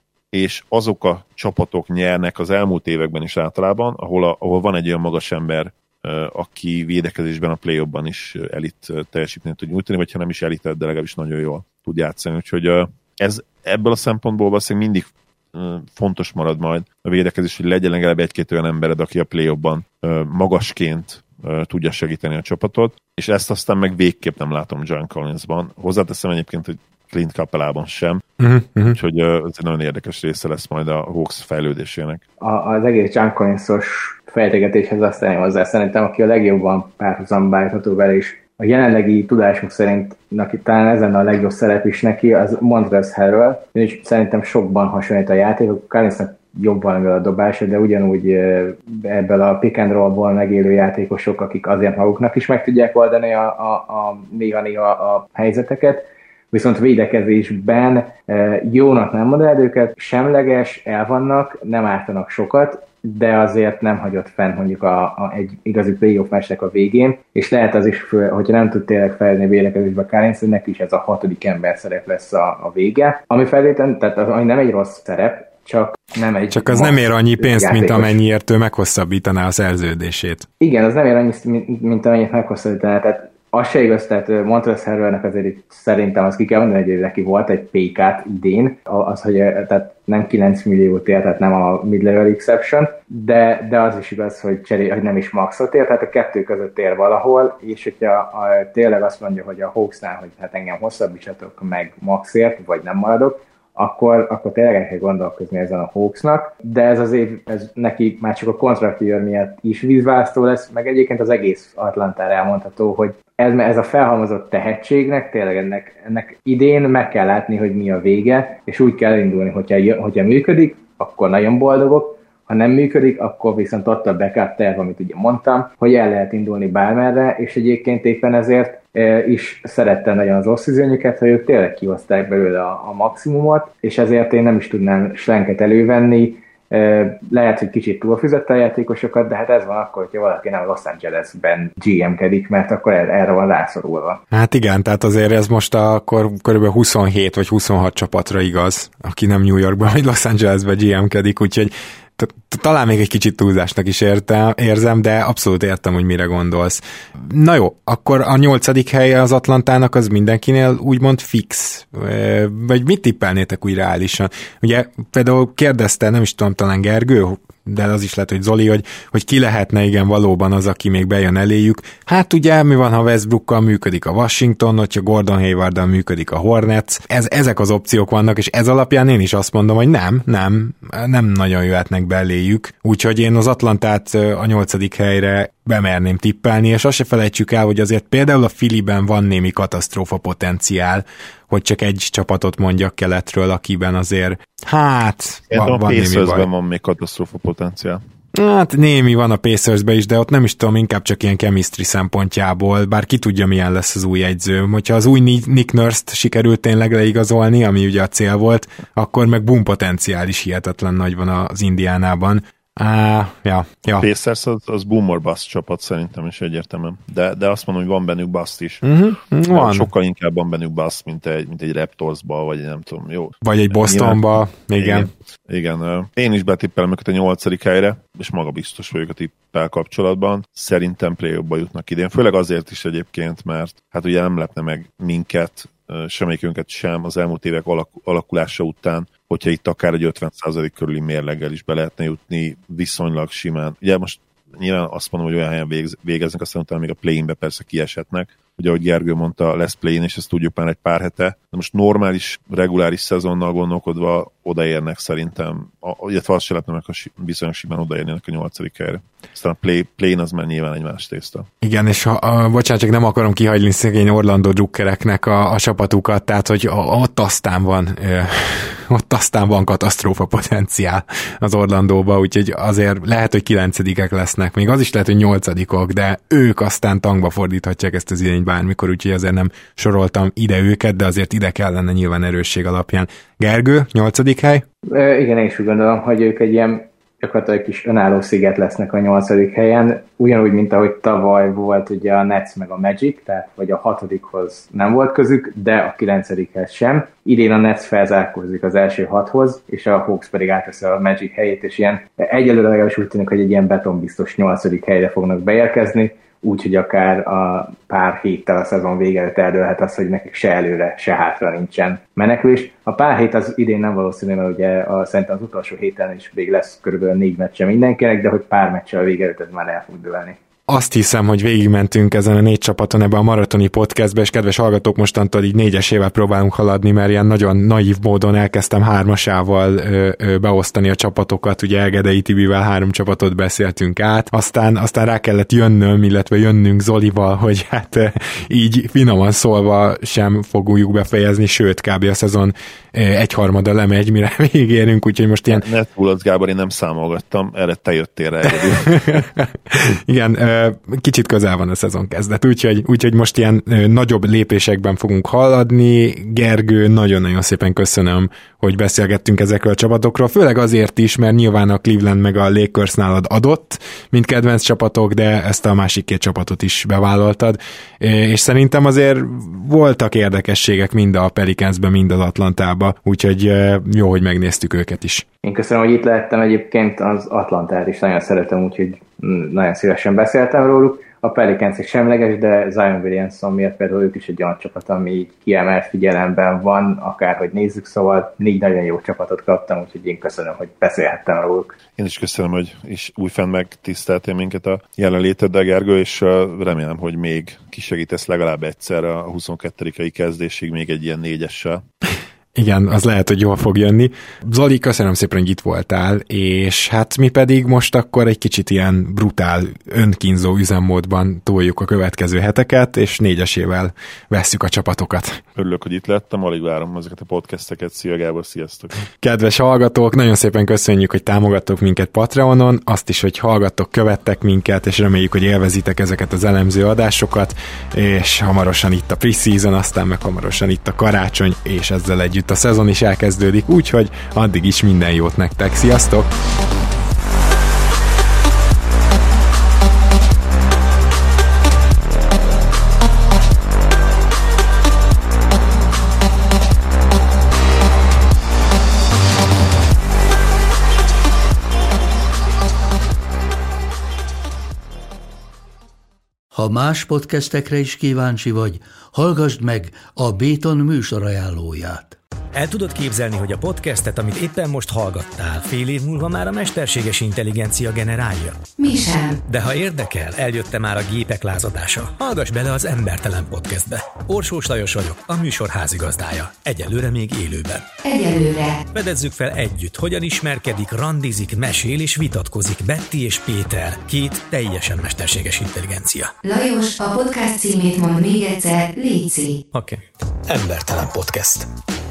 és azok a csapatok nyernek az elmúlt években is általában, ahol, a, ahol van egy olyan magas ember, aki védekezésben a play is elit teljesítményt tud nyújtani, vagy ha nem is elit, de legalábbis nagyon jól tud játszani. Úgyhogy ez ebből a szempontból valószínűleg mindig fontos marad majd a védekezés, hogy legyen legalább egy-két olyan embered, aki a play magasként tudja segíteni a csapatot, és ezt aztán meg végképp nem látom John Collinsban. Hozzáteszem egyébként, hogy Clint Capelában sem, uh-huh, uh-huh. úgyhogy ez egy nagyon érdekes része lesz majd a Hawks fejlődésének. A, az egész John Collinsos fejtegetéshez tenni hozzá, szerintem aki a legjobban párhuzamba állítható vele is a jelenlegi tudásunk szerint neki talán ezen a legjobb szerep is neki, az Montrezl Harrell, és szerintem sokban hasonlít a játékok, Collinsnak jobban a dobása, de ugyanúgy ebből a pick and roll-ból megélő játékosok, akik azért maguknak is meg tudják oldani a, a, a néha-néha a helyzeteket, viszont védekezésben jónak nem mondanád őket, semleges, elvannak, nem ártanak sokat, de azért nem hagyott fenn mondjuk a, a egy igazi playoff meccsnek a végén, és lehet az is, föl, hogyha nem tud tényleg fejlődni védekezésbe Kárinc, hogy neki is ez a hatodik ember szerep lesz a, a vége, ami feltétlenül, tehát az, ami nem egy rossz szerep, csak nem egy... Csak az nem ér annyi pénzt, játékos. mint amennyiért ő meghosszabbítaná a szerződését. Igen, az nem ér annyi, mint, mint amennyit meghosszabbítaná. Tehát az se igaz, tehát Montrezl Harrellnek azért itt szerintem az ki kell mondani, hogy neki volt egy PK-t idén, az, hogy tehát nem 9 milliót ér, tehát nem a mid-level exception, de, de az is igaz, hogy, cseré, hogy nem is maxot ér, tehát a kettő között ér valahol, és hogyha a, tényleg azt mondja, hogy a Hawksnál, hogy hát engem hosszabbítsatok meg maxért, vagy nem maradok, akkor, akkor tényleg el kell gondolkozni ezen a Hawksnak, de ez az év, ez neki már csak a kontraktőr miatt is vízválasztó lesz, meg egyébként az egész Atlantára elmondható, hogy ez, ez a felhalmozott tehetségnek, tényleg ennek, ennek idén meg kell látni, hogy mi a vége, és úgy kell indulni, hogyha, hogyha működik, akkor nagyon boldogok, ha nem működik, akkor viszont ott a backup terv, amit ugye mondtam, hogy el lehet indulni bármerre, és egyébként éppen ezért e, is szerette nagyon az off hogy ők tényleg kihozták belőle a, a maximumot, és ezért én nem is tudnám slenket elővenni, lehet, hogy kicsit túlfizette a játékosokat, de hát ez van akkor, hogyha valaki nem Los Angelesben GM-kedik, mert akkor erre van rászorulva. Hát igen, tehát azért ez most akkor kb. 27 vagy 26 csapatra igaz, aki nem New Yorkban vagy Los Angelesben GM-kedik, úgyhogy talán még egy kicsit túlzásnak is értem, érzem, de abszolút értem, hogy mire gondolsz. Na jó, akkor a nyolcadik helye az Atlantának az mindenkinél úgymond fix. Vagy mit tippelnétek úgy reálisan? Ugye például kérdezte, nem is tudom, talán Gergő, de az is lehet, hogy Zoli, hogy, hogy ki lehetne igen valóban az, aki még bejön eléjük. Hát ugye mi van, ha Westbrookkal működik a Washington, hogyha Gordon hayward működik a Hornets, ez, ezek az opciók vannak, és ez alapján én is azt mondom, hogy nem, nem, nem nagyon jöhetnek beléjük. Úgyhogy én az Atlantát a nyolcadik helyre bemerném tippelni, és azt se felejtsük el, hogy azért például a Filiben van némi katasztrófa potenciál, hogy csak egy csapatot mondjak keletről, akiben azért, hát, Én van, van némi baj. van még katasztrófa potenciál. Hát némi van a pacers is, de ott nem is tudom, inkább csak ilyen chemistry szempontjából, bár ki tudja, milyen lesz az új egyző. Hogyha az új Nick Nurse-t sikerült tényleg leigazolni, ami ugye a cél volt, akkor meg boom potenciál is hihetetlen nagy van az Indiánában. Á, ja, ja. Pacers az, az boomer bust csapat szerintem is egyértelműen. De, de azt mondom, hogy van bennük bust is. Uh-huh, van. Sokkal inkább van bennük bust, mint egy, mint egy Raptorsba, vagy nem tudom, jó. Vagy egy Bostonba, igen. igen. Igen, én is betippelem őket a nyolcadik helyre, és maga biztos vagyok a tippel kapcsolatban. Szerintem play jutnak idén, főleg azért is egyébként, mert hát ugye nem lepne meg minket, semmelyikünket sem az elmúlt évek alakulása után, hogyha itt akár egy 50% körüli mérleggel is be lehetne jutni viszonylag simán. Ugye most nyilván azt mondom, hogy olyan helyen végeznek, aztán utána még a play-inbe persze kieshetnek, ugye ahogy Gergő mondta, lesz play és ezt tudjuk már egy pár hete. De most normális, reguláris szezonnal gondolkodva odaérnek szerintem, illetve azt se lehetne meg, ha viszonylag simán odaérnének a nyolcadik helyre. Aztán a play, play az már nyilván egy más tészta. Igen, és ha, a, bocsánat, csak nem akarom kihagyni szegény Orlando drukkereknek a, a csapatukat, tehát hogy ott aztán van ott aztán van katasztrófa potenciál az Orlandóba, úgyhogy azért lehet, hogy kilencedikek lesznek, még az is lehet, hogy nyolcadikok, de ők aztán tangba fordíthatják ezt az idényt bármikor, úgyhogy azért nem soroltam ide őket, de azért ide kellene nyilván erősség alapján. Gergő, nyolcadik hely? E, igen, én is úgy gondolom, hogy ők egy ilyen gyakorlatilag kis önálló sziget lesznek a nyolcadik helyen, ugyanúgy, mint ahogy tavaly volt ugye a Nets meg a Magic, tehát vagy a hatodikhoz nem volt közük, de a kilencedikhez sem. Idén a Nets felzárkózik az első hathoz, és a Hawks pedig átveszi a Magic helyét, és ilyen egyelőre legalábbis úgy tűnik, hogy egy ilyen betonbiztos nyolcadik helyre fognak beérkezni, úgyhogy akár a pár héttel a szezon vége előtt eldőlhet az, hogy nekik se előre, se hátra nincsen menekülés. A pár hét az idén nem valószínű, mert ugye a, szerintem az utolsó héten is még lesz körülbelül négy meccse mindenkinek, de hogy pár meccsel a vége ez már el fog dőlni azt hiszem, hogy végigmentünk ezen a négy csapaton ebbe a maratoni podcastbe, és kedves hallgatók, mostantól így négyesével próbálunk haladni, mert ilyen nagyon naív módon elkezdtem hármasával ö, ö, beosztani a csapatokat, ugye Elgedei Tibivel három csapatot beszéltünk át, aztán, aztán rá kellett jönnöm, illetve jönnünk Zolival, hogy hát így finoman szólva sem fogjuk befejezni, sőt, kb. a szezon egyharmada lemegy, mire végérünk, úgyhogy most ilyen... Ne túlodsz, Gábor, én nem számolgattam, erre te jöttél rá Igen, kicsit közel van a szezon kezdet, úgyhogy, úgyhogy most ilyen nagyobb lépésekben fogunk haladni. Gergő, nagyon-nagyon szépen köszönöm, hogy beszélgettünk ezekről a csapatokról, főleg azért is, mert nyilván a Cleveland meg a Lakers nálad adott, mint kedvenc csapatok, de ezt a másik két csapatot is bevállaltad, és szerintem azért voltak érdekességek mind a Pelicansben, mind az Atlantába, úgyhogy jó, hogy megnéztük őket is. Én köszönöm, hogy itt lehettem egyébként, az Atlantát is nagyon szeretem, úgyhogy nagyon szívesen beszéltem róluk. A Pelicans semleges, de Zion Williamson miért például ők is egy olyan csapat, ami kiemelt figyelemben van, akárhogy nézzük, szóval négy nagyon jó csapatot kaptam, úgyhogy én köszönöm, hogy beszélhettem róluk. Én is köszönöm, hogy is újfent megtiszteltél minket a jelenléteddel, Gergő, és remélem, hogy még kisegítesz legalább egyszer a 22. kezdésig még egy ilyen négyessel. Igen, az lehet, hogy jól fog jönni. Zoli, köszönöm szépen, hogy itt voltál, és hát mi pedig most akkor egy kicsit ilyen brutál, önkínzó üzemmódban toljuk a következő heteket, és négyesével vesszük a csapatokat. Örülök, hogy itt lettem, alig várom ezeket a podcasteket. Szia Gábor, sziasztok! Kedves hallgatók, nagyon szépen köszönjük, hogy támogattok minket Patreonon, azt is, hogy hallgattok, követtek minket, és reméljük, hogy élvezitek ezeket az elemző adásokat, és hamarosan itt a preseason, aztán meg hamarosan itt a karácsony, és ezzel együtt itt a szezon is elkezdődik, úgyhogy addig is minden jót nektek. Sziasztok! Ha más podcastekre is kíváncsi vagy, hallgassd meg a Béton műsor ajánlóját. El tudod képzelni, hogy a podcastet, amit éppen most hallgattál, fél év múlva már a mesterséges intelligencia generálja? Mi sem. De ha érdekel, eljötte már a gépek lázadása. Hallgass bele az Embertelen podcastbe. Orsós Lajos vagyok, a műsor házigazdája. Egyelőre még élőben. Egyelőre. Fedezzük fel együtt, hogyan ismerkedik, randizik, mesél és vitatkozik Betty és Péter, két teljesen mesterséges intelligencia. Lajos, a podcast címét mond még egyszer, Léci. Oké. Okay. Embertelen podcast.